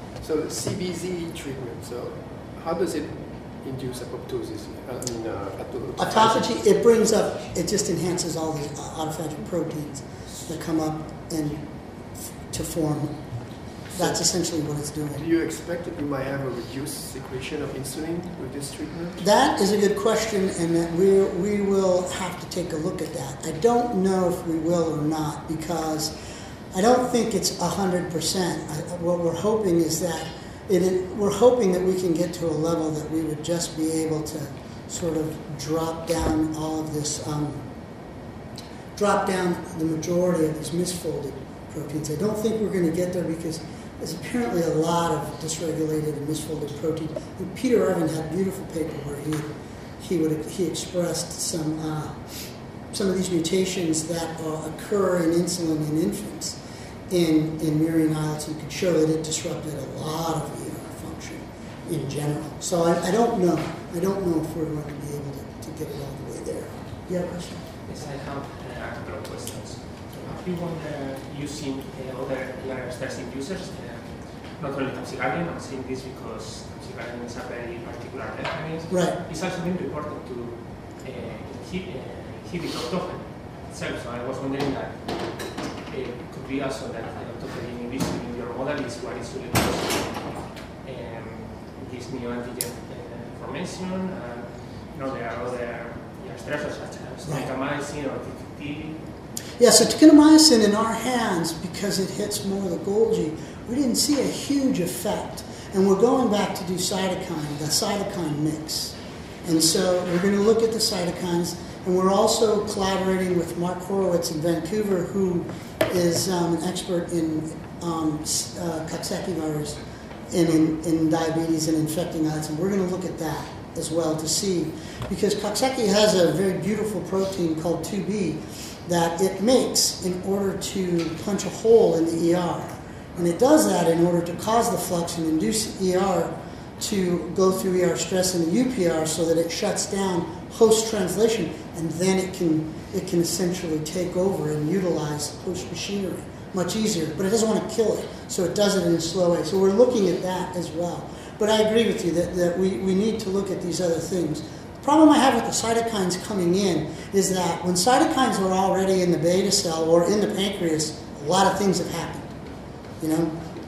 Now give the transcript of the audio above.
So the CBZ treatment, so how does it induce apoptosis? I mean, uh, auto- autophagy, it brings up, it just enhances all the uh, autophagic proteins that come up and f- to form. That's essentially what it's doing. Do you expect that you might have a reduced secretion of insulin with this treatment? That is a good question, and that we we will have to take a look at that. I don't know if we will or not because I don't think it's hundred percent. What we're hoping is that it, we're hoping that we can get to a level that we would just be able to sort of drop down all of this, um, drop down the majority of these misfolded proteins. I don't think we're going to get there because there's apparently a lot of dysregulated and misfolded protein. And Peter Irvin had a beautiful paper where he he would he expressed some uh, some of these mutations that uh, occur in insulin in infants in in murine islets. You could show that it disrupted a lot of ER function in general. So I, I don't know. I don't know if we're going to be able to, to get it all the way there. You a question? Yes, I have a couple of questions. Have you wonder using uh, other ER stressing users, uh, not only capsigarden, I'm saying this because capsigarden is a very particular mechanism. Right. It's also been reported to uh, inhibit, uh, inhibit autophagy itself, so I was wondering that uh, it could be also that the autophagy inhibition in your model is what is really causing um, this new antigen uh, formation. And, you know, there are other ER stressors such as Right. or Yeah, so ticanomycin in our hands, because it hits more of the Golgi, we didn't see a huge effect. And we're going back to do cytokine, the cytokine mix. And so we're going to look at the cytokines, and we're also collaborating with Mark Horowitz in Vancouver, who is um, an expert in um, uh, Coxsackie virus and in, in diabetes and infecting islets. And we're going to look at that as well to see, because Coxsackie has a very beautiful protein called 2B that it makes in order to punch a hole in the ER. And it does that in order to cause the flux and induce ER to go through ER stress in the UPR so that it shuts down host translation and then it can it can essentially take over and utilize host machinery much easier. But it doesn't want to kill it, so it does it in a slow way. So we're looking at that as well. But I agree with you that, that we, we need to look at these other things. The problem I have with the cytokines coming in is that when cytokines are already in the beta cell or in the pancreas, a lot of things have happened. You know,